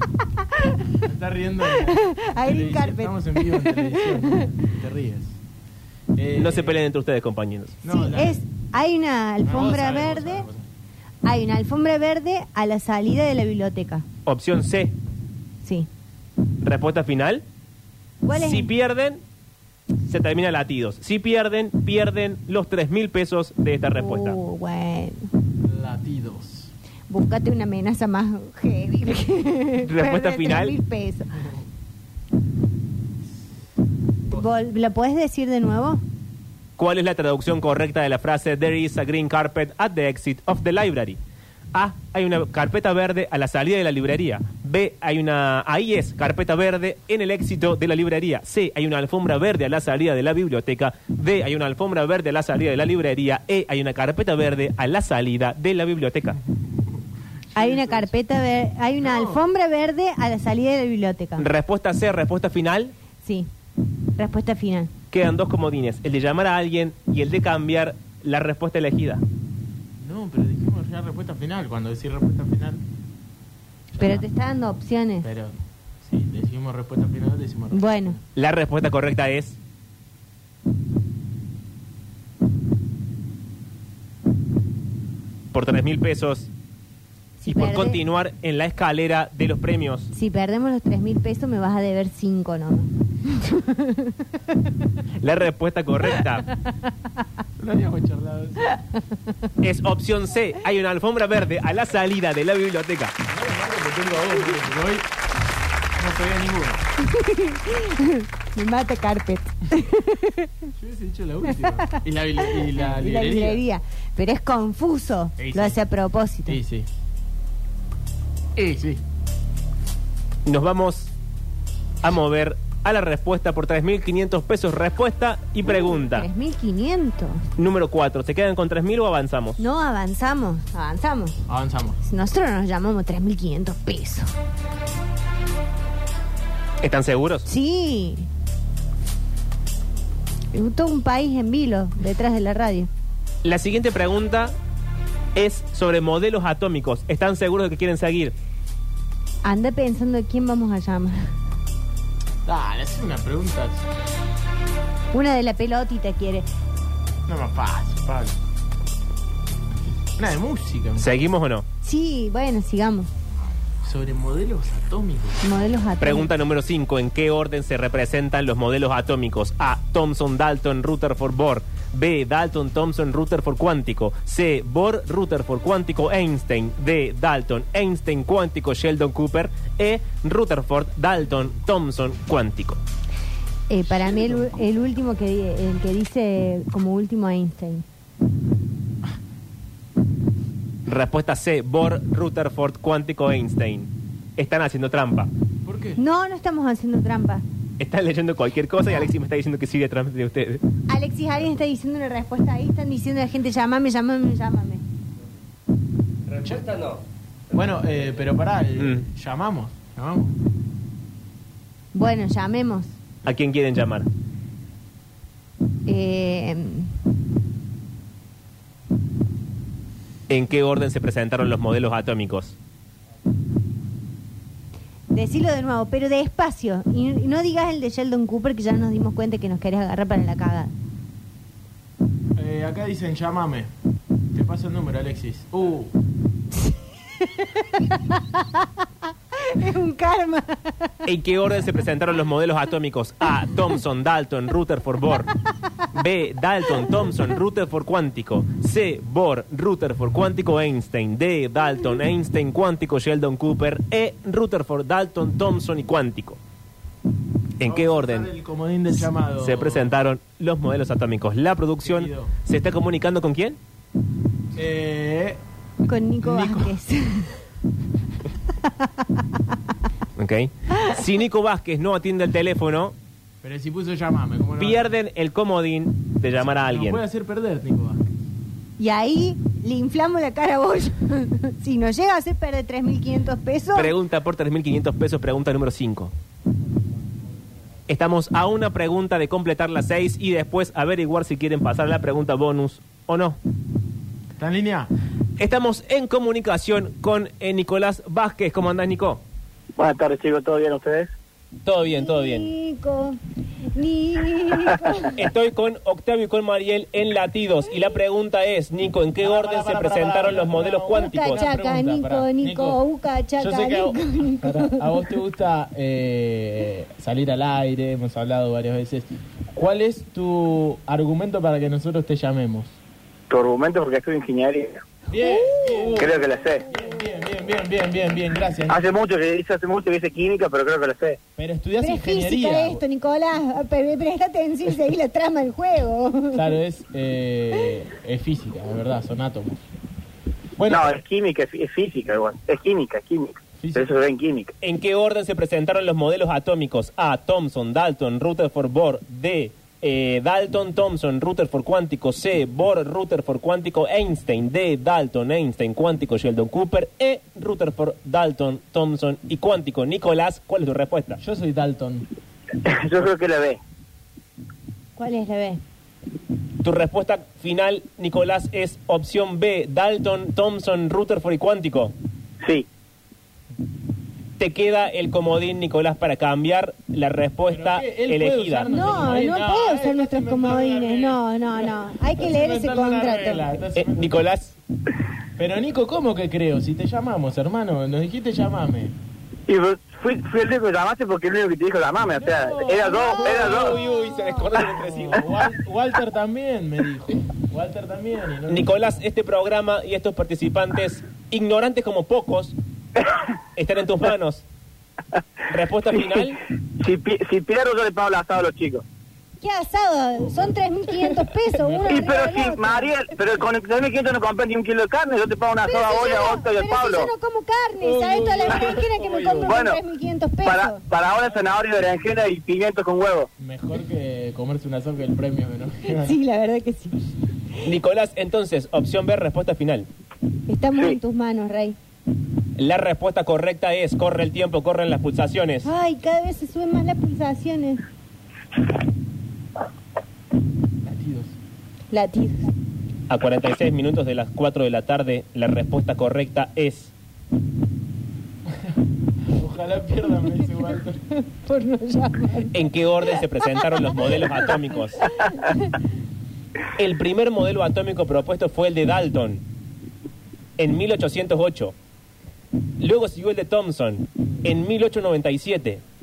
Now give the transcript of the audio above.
Te está riendo. Ay, Televisión, Green Carpet. Estamos en vivo en televisión. Te ríes. Eh, No se peleen entre ustedes, compañeros. no, sí, la- es, hay una no, alfombra vos sabés, vos verde. sabés, vos sabés. Hay una alfombra verde a la salida de la biblioteca. Opción C. Sí. Respuesta final. ¿Cuál es? Si pierden, se termina latidos. Si pierden, pierden los 3 mil pesos de esta respuesta. Uh, bueno. Latidos. Búscate una amenaza más heavy. Perder final. 3.000 pesos. Vol- ¿Lo puedes decir de nuevo? ¿Cuál es la traducción correcta de la frase There is a green carpet at the exit of the library? A. Hay una carpeta verde a la salida de la librería. B. Hay una. Ahí es, carpeta verde en el éxito de la librería. C. Hay una alfombra verde a la salida de la biblioteca. D. Hay una alfombra verde a la salida de la librería. E. Hay una carpeta verde a la salida de la biblioteca. Hay una carpeta ver- hay una alfombra verde a la salida de la biblioteca. Respuesta C, respuesta final. Sí. Respuesta final. Quedan dos comodines: el de llamar a alguien y el de cambiar la respuesta elegida. No, pero dijimos ya respuesta final. Cuando decís respuesta final. ya Pero está. te está dando opciones. Pero. Sí, decimos respuesta final, decimos respuesta Bueno, La respuesta correcta es. Por 3 mil pesos si, y por perde- continuar en la escalera de los premios. si perdemos los tres mil pesos me vas a deber cinco nomás. La respuesta correcta final. Lo habíamos charlado. sí. es opción C. Hay una alfombra verde a la salida de la biblioteca. Te tengo a vos, porque por hoy no pegué a ninguno. Me mata carpet. Yo hubiese dicho la última. Y la, bil- y la Y la librería. librería. Pero es confuso. Sí, Lo sí. hace a propósito. Sí, sí. Sí, sí. Nos vamos a mover a la respuesta por 3.500 pesos. Respuesta y pregunta. 3.500. Número 4. ¿Se quedan con 3.000 o avanzamos? No, avanzamos. Avanzamos. Avanzamos. Nosotros nos llamamos 3.500 pesos. ¿Están seguros? Sí. Es todo un país en vilo detrás de la radio. La siguiente pregunta es sobre modelos atómicos. ¿Están seguros de que quieren seguir? Anda pensando a quién vamos a llamar. Dale, es una pregunta. Una de la pelotita quiere. No más fácil, Pablo. Una de música. ¿Seguimos o no? Sí, bueno, sigamos. Sobre modelos atómicos. Modelos atómicos. Pregunta número 5. ¿En qué orden se representan los modelos atómicos? A. Thomson, Dalton, Rutherford, Bohr. B. Dalton, Thomson, Rutherford cuántico. C. Bohr, Rutherford cuántico, Einstein. D. Dalton, Einstein cuántico, Sheldon Cooper. E. Rutherford, Dalton, Thomson cuántico. Eh, para mí el, el último que, di- el que dice como último Einstein. Respuesta C. Bohr, Rutherford cuántico, Einstein. Están haciendo trampa. ¿Por qué? No, no estamos haciendo trampa. Están leyendo cualquier cosa y Alexis me está diciendo que sigue atrás de ustedes. Alexis, alguien está diciendo una respuesta ahí. Están diciendo a la gente, llámame, llámame, llámame. Respuesta no. Bueno, eh, pero pará, eh, Mm. llamamos. Llamamos. Bueno, llamemos. ¿A quién quieren llamar? Eh, ¿En qué orden se presentaron los modelos atómicos? decilo de nuevo, pero despacio. Y y no digas el de Sheldon Cooper, que ya nos dimos cuenta que nos querés agarrar para la cagada. Eh, acá dicen llámame. Te paso el número, Alexis. Uh, Es un karma. ¿En qué orden se presentaron los modelos atómicos? A. Thomson, Dalton, Rutherford, Bohr. B. Dalton, Thomson, Rutherford cuántico. C. Bohr, Rutherford cuántico, Einstein. D. Dalton, Einstein cuántico, Sheldon Cooper. E. Rutherford, Dalton, Thomson y cuántico. ¿En qué Vamos a usar orden? El comodín del llamado. Se presentaron los modelos atómicos. La producción Querido. se está comunicando con quién? Eh, Con Nico, Nico. Vázquez. Ok. Si Nico Vázquez no atiende el teléfono, pero si puso llamame, ¿cómo no? pierden el comodín de llamar a Nos alguien. puede hacer perder, Nico Vázquez. y ahí le inflamos la cara a vos. si nos llega a hacer perder 3.500 pesos, Pregunta por 3.500 pesos, pregunta número 5. Estamos a una pregunta de completar las 6 y después averiguar si quieren pasar a la pregunta bonus o no. ¿Está en línea? Estamos en comunicación con eh, Nicolás Vázquez. ¿Cómo andás, Nico? Buenas tardes, chicos. ¿Todo bien ustedes? Todo bien, todo bien. Nico, Nico. Estoy con Octavio y con Mariel en Latidos y la pregunta es, Nico, ¿en qué Pará, orden pará, se pará, presentaron pará, los pará, modelos pará, cuánticos? Uca chaca, Una Nico, pregunta, pará. Nico, Nico, uca chaca, Yo sé que a, Nico, Nico. a vos te gusta eh, salir al aire, hemos hablado varias veces. ¿Cuál es tu argumento para que nosotros te llamemos? Tu argumento porque estoy ingeniería. Bien, Creo que la sé. bien, bien, bien, bien, bien, bien, gracias. Ah. Hace mucho que dice, hace mucho que dice química, pero creo que la sé. Pero estudias Pero es física ingeniería. esto, Nicolás. Pero presta atención y seguí la trama del juego. Claro, es, eh, es física, de verdad, son átomos. Bueno, No, es química, es, fí- es física igual. Es química, es química. Física. Pero eso se ve en química. ¿En qué orden se presentaron los modelos atómicos? A. Thomson, Dalton, Rutherford, Bohr. D. eh, Dalton, Thomson, Rutherford cuántico. C. Bohr, Rutherford cuántico, Einstein. D. Dalton, Einstein cuántico, Sheldon Cooper. E. Rutherford, Dalton, Thomson y cuántico. Nicolás, ¿cuál es tu respuesta? yo soy Dalton. Yo creo que la B. ¿Cuál es la B? Tu respuesta final, Nicolás, es opción B. Dalton, Thomson, Rutherford y cuántico. Sí. Te queda el comodín, Nicolás, para cambiar la respuesta Pero, ¿qué? Él puede elegida. usarnos. No, Nicolás, no no, puedo eh, usar estás nuestros inventando comodines. la No, no, no. Hay que Estás leer ese inventando una regla, contrato. estás Eh, inventando- Nicolás, Pero Nico, ¿cómo que creo? Si te llamamos, hermano, nos dijiste llamame. Y vos- fui, fui el único que llamaste porque el único que te dijo la mame. O sea, era dos, era dos. Uy, uy, se descoordena entre sí. Oh, Wal- Walter también me dijo. Walter también. y no- Nicolás, este programa y estos participantes, ignorantes como pocos, están en tus manos. Respuesta final. Si, pi- si pierdo, yo le pago el asado a los chicos. ¿Qué asado? Son 3.500 pesos. Uno Y arriba pero del si, otro. Mariel, pero con el 3.500 no compré ni un kilo de carne, yo te pago una Pero sola si olla, yo a no- Oscar y a pero Pablo. si yo no como carne, ¿sabes? Toda la berenjena que me compro Bueno, con 3.500 pesos. Para, para ahora zanahoria, berenjena y pimientos con huevo. Mejor que comerse una sopa que el premio, ¿no? Sí, la verdad que sí. Nicolás, entonces, opción B, respuesta final. Estamos Sí. en tus manos, Rey. La respuesta correcta es, corre el tiempo, corren las pulsaciones. Ay, cada vez se suben más las pulsaciones. Latidos. Latidos. A 46 minutos de las 4 de la tarde, la respuesta correcta es... Ojalá pierda, me dice Walter. Por no llamar. ¿En qué orden se presentaron los modelos atómicos? El primer modelo atómico propuesto fue el de Dalton en 1808. Luego siguió el de Thomson en 1897.